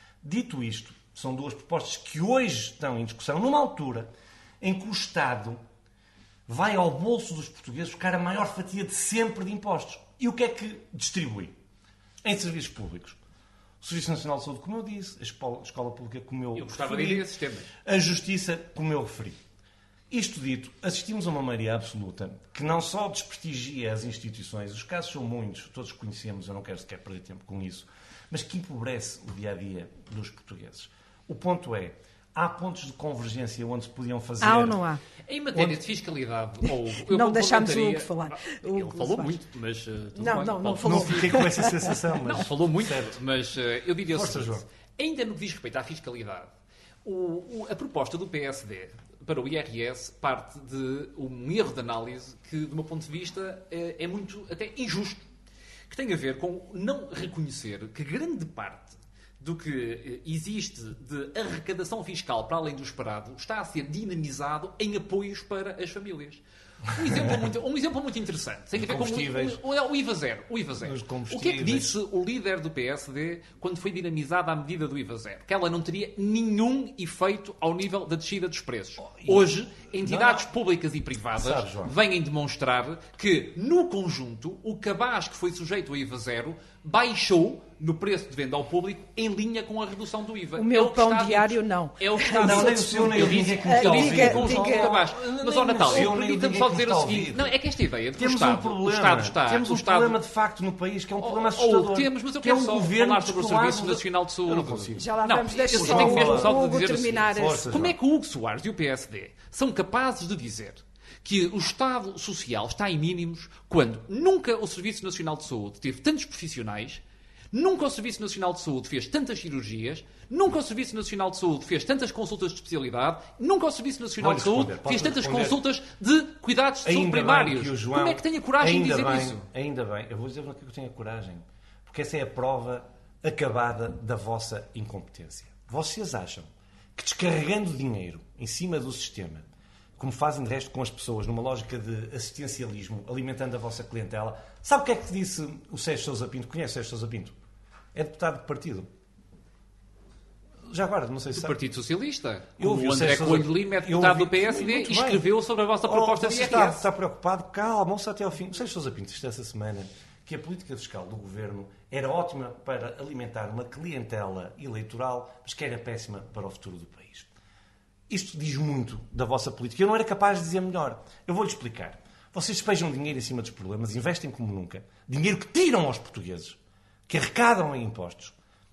Dito isto, são duas propostas que hoje estão em discussão, numa altura em que o Estado vai ao bolso dos portugueses buscar a maior fatia de sempre de impostos. E o que é que distribui? Em serviços públicos. O Serviço Nacional de Saúde, como eu disse, a escola, a escola pública, como eu, Eu gostava de referi, ir a esses temas. a justiça, como eu referi. Isto dito, assistimos a uma maioria absoluta que não só desprestigia as instituições, os casos são muitos, todos conhecemos, eu não quero sequer perder tempo com isso, mas que empobrece o dia a dia dos portugueses. O ponto é, há pontos de convergência onde se podiam fazer. Há ou não há? Em matéria de fiscalidade, ou eu Não deixámos o Hugo falar. O Ele Hugo falou Soares. muito, mas. uh, Não, não, não pode- falou. Não fiquei com essa sensação, mas. Não, falou muito, Sério. mas uh, eu diria o Força, seguinte, João. ainda no que diz respeito à fiscalidade, o- o- a proposta do PSD para o IRS parte de um erro de análise que, do meu ponto de vista, é, é muito até injusto, que tem a ver com não reconhecer que grande parte do que eh, existe de arrecadação fiscal para além do esperado está a ser dinamizado em apoios para as famílias. Um exemplo muito, um exemplo muito interessante. Tem a ver com Combustíveis. o, o, IVA zero. O IVA zero. O que é que disse o líder do PSD quando foi dinamizada a medida do IVA zero? Que ela não teria nenhum efeito ao nível da descida dos preços. e- Hoje, entidades Não, não. públicas e privadas Sabe, vêm demonstrar que, no conjunto, o cabaz que foi sujeito ao IVA zero baixou no preço de venda ao público em linha com a redução do IVA. O meu É que pão diário, não. É o que está Não, nem o seu, nem o Eu disse- ninguém que me está eu a disse conjunto o cabaz. Mas, ó o o permita-me só dizer o seguinte. Não, é que esta ideia de que o um Estado, problema. o Estado está... Temos o um Estado, problema de facto no país que é um problema Oh, assustador. temos, mas eu é quero um só falar sobre o Serviço Nacional de Saúde. Já lá Não, vamos, deixa só o de Hugo dizer o terminar. Como é que o Hugo Soares e o PSD são capazes de dizer que o Estado Social está em mínimos quando nunca o Serviço Nacional de Saúde teve tantos profissionais, nunca o Serviço Nacional de Saúde fez tantas cirurgias, nunca o Serviço Nacional de Saúde fez tantas consultas de especialidade, nunca o Serviço Nacional de Saúde fez tantas responder. consultas de cuidados de saúde primários. João, Como é que tem a coragem de dizer bem, isso? Ainda bem, eu vou dizer que eu tenho a coragem. Porque essa é a prova acabada da vossa incompetência. Vocês acham que descarregando dinheiro em cima do sistema, como fazem de resto com as pessoas, numa lógica de assistencialismo, alimentando a vossa clientela. Sabe o que é que disse o Sérgio Sousa Pinto? Conhece o Sérgio Sousa Pinto? É deputado de partido. Já agora, não sei se do sabe. Partido Socialista. Eu ouvi o André Sérgio Sousa- Coelho Lima é deputado do PSD e escreveu sobre a vossa proposta Oh, de IRS. está, está preocupado? Calma, se até ao fim. O Sérgio Sousa Pinto disse esta semana que a política fiscal do governo era ótima para alimentar uma clientela eleitoral, mas que era péssima para o futuro do país. Isto diz muito da vossa política. Eu não era capaz de dizer melhor. Eu vou-lhe explicar. Vocês despejam dinheiro em cima dos problemas, investem como nunca. Dinheiro que tiram aos portugueses, que arrecadam em impostos.